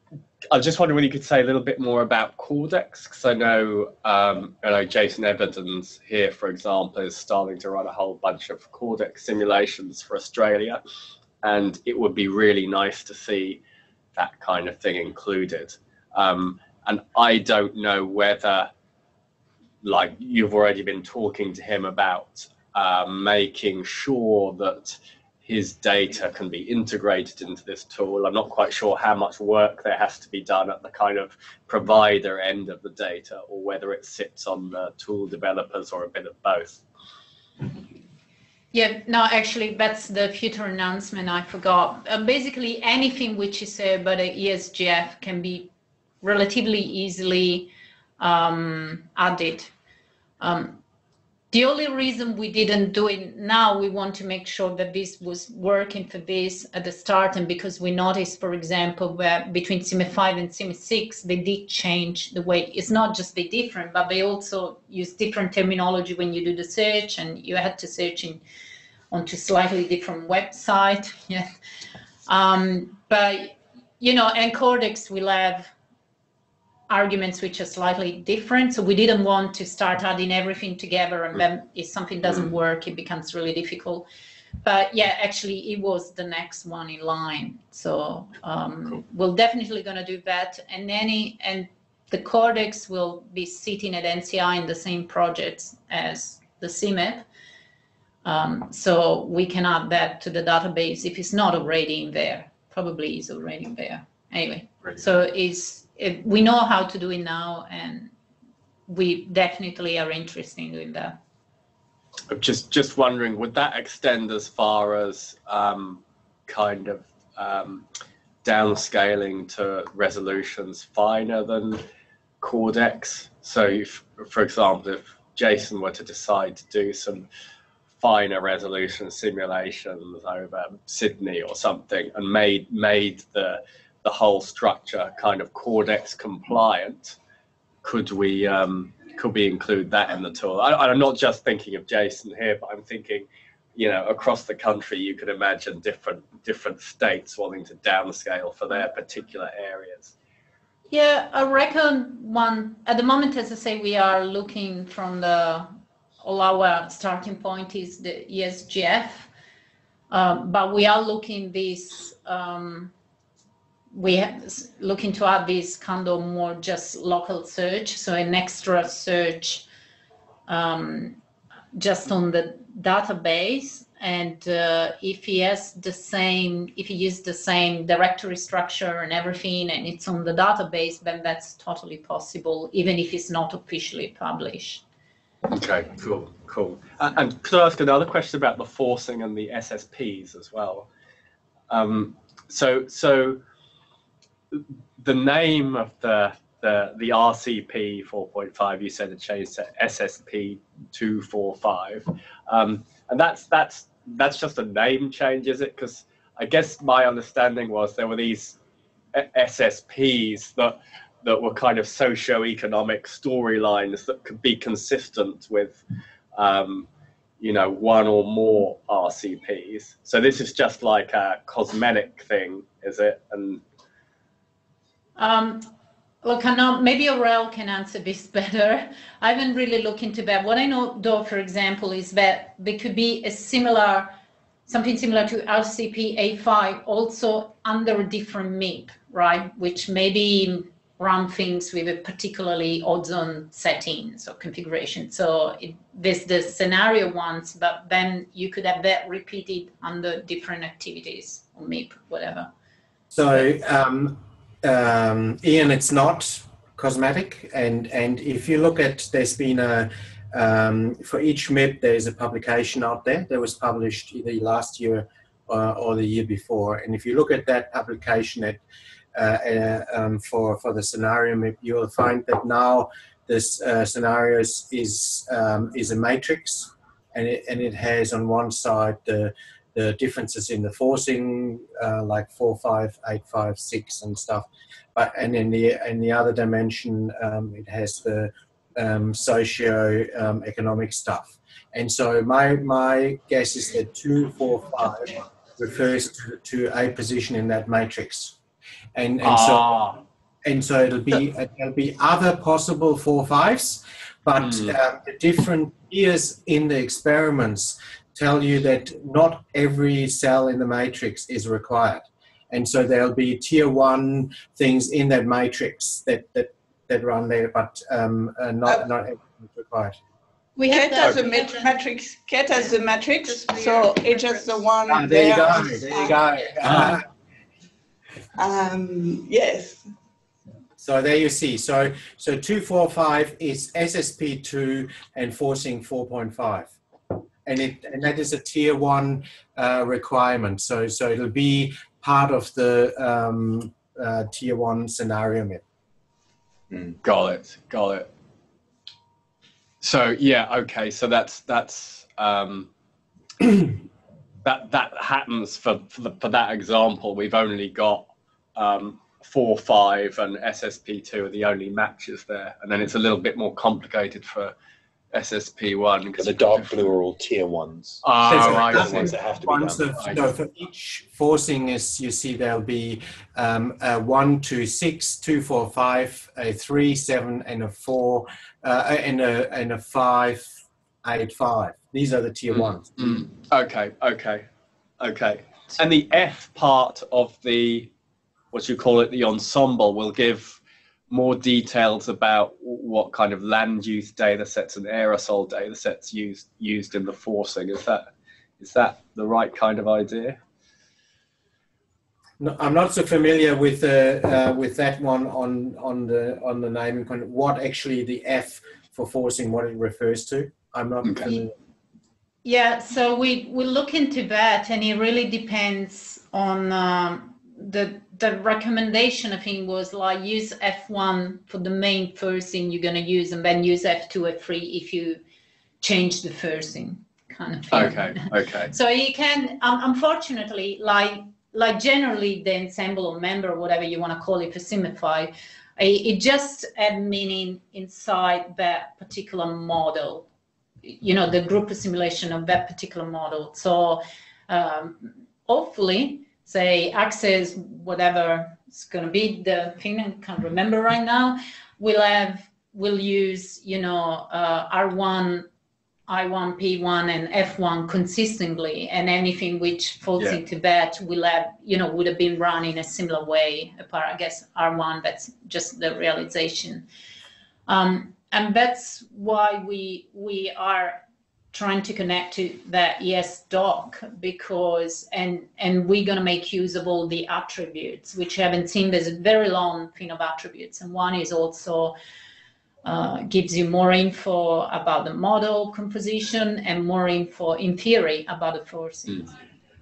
I was just wondering whether you could say a little bit more about Cordex, because I know, um, I know Jason Evans here, for example, is starting to run a whole bunch of Cordex simulations for Australia, and it would be really nice to see that kind of thing included. Um, and I don't know whether like you've already been talking to him about uh, making sure that his data can be integrated into this tool. I'm not quite sure how much work there has to be done at the kind of provider end of the data or whether it sits on the tool developers or a bit of both. Yeah, no, actually, that's the future announcement. I forgot. Uh, basically, anything which is about the ESGF can be relatively easily um, added. Um, the only reason we didn't do it now, we want to make sure that this was working for this at the start, and because we noticed, for example, where between CMIP 5 and CMIP 6, they did change the way, it's not just they different, but they also use different terminology when you do the search, and you had to search in onto slightly different website. Yeah. Um, but, you know, and Cordex will have arguments which are slightly different. So we didn't want to start adding everything together and then if something doesn't work, it becomes really difficult. But yeah, actually it was the next one in line. So um, Cool. we're definitely going to do that. And any, and the Cordex will be sitting at NCI in the same projects as the CMIP. Um, so we can add that to the database if it's not already in there. Probably is already in there. Anyway, Brilliant. so it's, it, we know how to do it now and we definitely are interested in doing that. I'm just just wondering, would that extend as far as um, kind of um, downscaling to resolutions finer than Cordex? So, if, for example, if Jason were to decide to do some finer resolution simulations over Sydney or something, and made made the the whole structure kind of Cordex compliant, could we um, could we include that in the tool? I, I'm not just thinking of Jason here, but I'm thinking, you know, across the country, you could imagine different different states wanting to downscale for their particular areas. Yeah, I reckon one, at the moment, as I say, we are looking from the, all our starting point is the ESGF. Um, but we are looking this, um, we looking to add this kind of more just local search, so an extra search um, just on the database. And uh, if he has the same, if he uses the same directory structure and everything, and it's on the database, then that's totally possible, even if it's not officially published. Okay, cool, cool. Uh, and could I ask another question about the forcing and the SSPs as well? Um, so, so the name of the the the RCP 4.5 you said it changed to SSP 245, um, and that's that's that's just a name change, is it? Because I guess my understanding was there were these SSPs that that were kind of socio-economic storylines that could be consistent with, um, you know, one or more RCPs. So this is just like a cosmetic thing, is it? And Um, look, I know maybe Aurel can answer this better. I haven't really looked into that. What I know, though, for example, is that there could be a similar, something similar to RCP A5, also under a different MIP, right? Which maybe run things with a particularly odds-on settings or configuration. So it, there's the scenario once, but then you could have that repeated under different activities or MIP, whatever. So, um, um, Ian, it's not cosmetic, and and if you look at, there's been a um, for each MIP, there's a publication out there that was published either last year uh, or the year before, and if you look at that publication at uh, uh, um, for for the scenario MIP, you will find that now this uh, scenarios is um, is a matrix, and it and it has on one side the the differences in the forcing, uh, like four, five, eight, five, six, and stuff. But and in the in the other dimension, um, it has the um, socio um, economic stuff. And so my my guess is that two, four, five refers to, to a position in that matrix. And and so ah, and so it'll be there'll be other possible four fives, but Hmm. um, the different years in the experiments tell you that not every cell in the matrix is required, and so there'll be tier one things in that matrix that that, that run there, but um, uh, not Uh, not everything is required. We have Cat has a mat- matrix. Cat has the matrix, so it's just the one. Ah, there you go. there. There you go. Ah. Um, yes. So there you see. So so two four five is SSP two and forcing four point five, and it and that is a tier one uh, requirement. So so it'll be part of the um, uh, tier one scenario MIP. got it, got it. So yeah, okay. So that's that's um, that that happens for for, the, for that example. We've only got um, four, five, and SSP two are the only matches there, and then it's a little bit more complicated for SSP1. Because the dark blue are all tier ones. Ah, So right. they're ones that have to be done. of, no, for each forcing is you see there'll be um, a one, two, six, two, four, five, a three, seven, and a four, uh, and a and a five, eight, five. These are the tier Mm. ones. Mm. Okay, okay, okay. And the F part of the, what you call it, the ensemble, will give more details about what kind of land use data sets and aerosol data sets used used in the forcing. Is that is that the right kind of idea? No, I'm not so familiar with the uh, with that one on on the on the naming con- what actually the F for forcing what it refers to. I'm not Okay. familiar. Yeah, so we we look into that, and it really depends on um, the the recommendation. I think was like use F1 for the main first thing you're gonna use, and then use F2, F3 if you change the first thing, kind of thing. Okay, okay. So you can, um, unfortunately, like like generally the ensemble or member or whatever you want to call it for Simplify, it, it just add meaning inside that particular model. You know, the group assimilation of that particular model. So um, hopefully, say access whatever it's going to be the thing I can't remember right now. We'll have we'll use you know uh, R1 I1, P1, and F1 consistently, and anything which falls Yeah. into that will have, you know, would have been run in a similar way. Apart, I guess R1, that's just the realization, um, and that's why we we are trying to connect to that ESDoc because and and we're going to make use of all the attributes which you haven't seen. There's a very long thing of attributes, and one is also uh, gives you more info about the model composition and more info in theory about the forces.